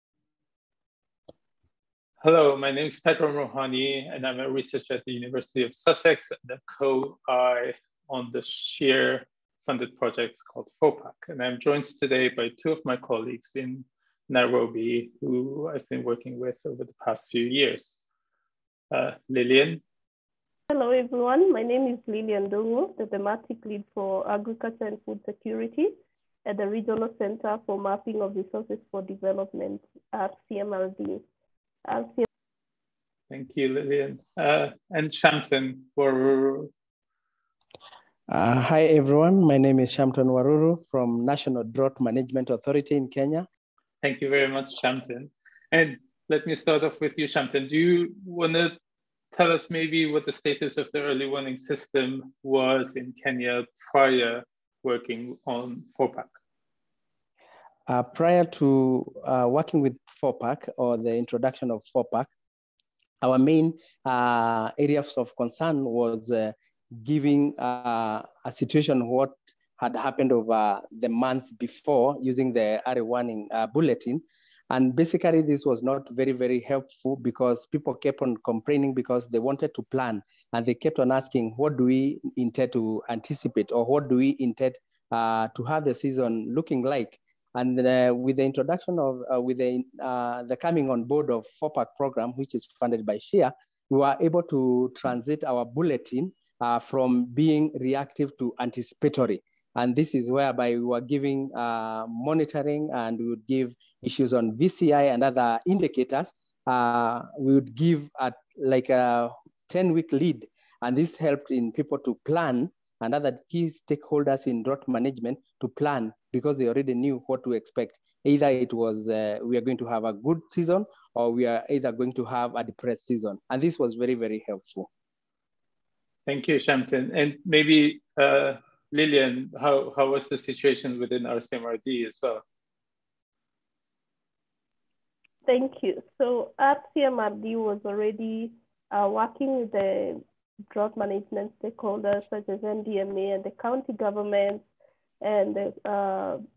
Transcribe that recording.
Hello, my name is Pedram Rouhani, and I'm a researcher at the University of Sussex and a co-I on the SHEAR funded project called FOPAC. And I'm joined today by two of my colleagues in Nairobi, who I've been working with over the past few years. Uh, Lillian. Hello, everyone. My name is Lillian Ndungu, the thematic lead for agriculture and food security at the Regional Center for Mapping of Resources for Development at CMLD. Thank you, Lillian. Uh, and Shamton Waruru. Uh, hi, everyone. My name is Shamton Waruru from National Drought Management Authority in Kenya. Thank you very much, Shamton. And let me start off with you, Shamton. Do you want to tell us maybe what the status of the early warning system was in Kenya prior working on FOPAC? Uh, prior to uh, working with FOPAC or the introduction of FOPAC, our main uh, areas of concern was uh, giving uh, a situation what had happened over the month before using the early warning uh, bulletin And basically, this was not very, very helpful because people kept on complaining because they wanted to plan and they kept on asking, what do we intend to anticipate or what do we intend uh, to have the season looking like? And uh, with the introduction of, uh, with the, uh, the coming on board of FOPAC program, which is funded by SHEAR, we were able to transit our bulletin uh, from being reactive to anticipatory. And this is whereby we were giving uh, monitoring and we would give issues on VCI and other indicators. Uh, we would give at like a 10 week lead. And this helped in people to plan and other key stakeholders in drought management to plan because they already knew what to expect. Either it was uh, we are going to have a good season or we are either going to have a depressed season. And this was very, very helpful. Thank you, Shamton. And maybe uh, Lillian, how, how was the situation within RCMRD as well? Thank you. So RCMRD was already uh, working with the drought management stakeholders such as NDMA and the county government and the uh,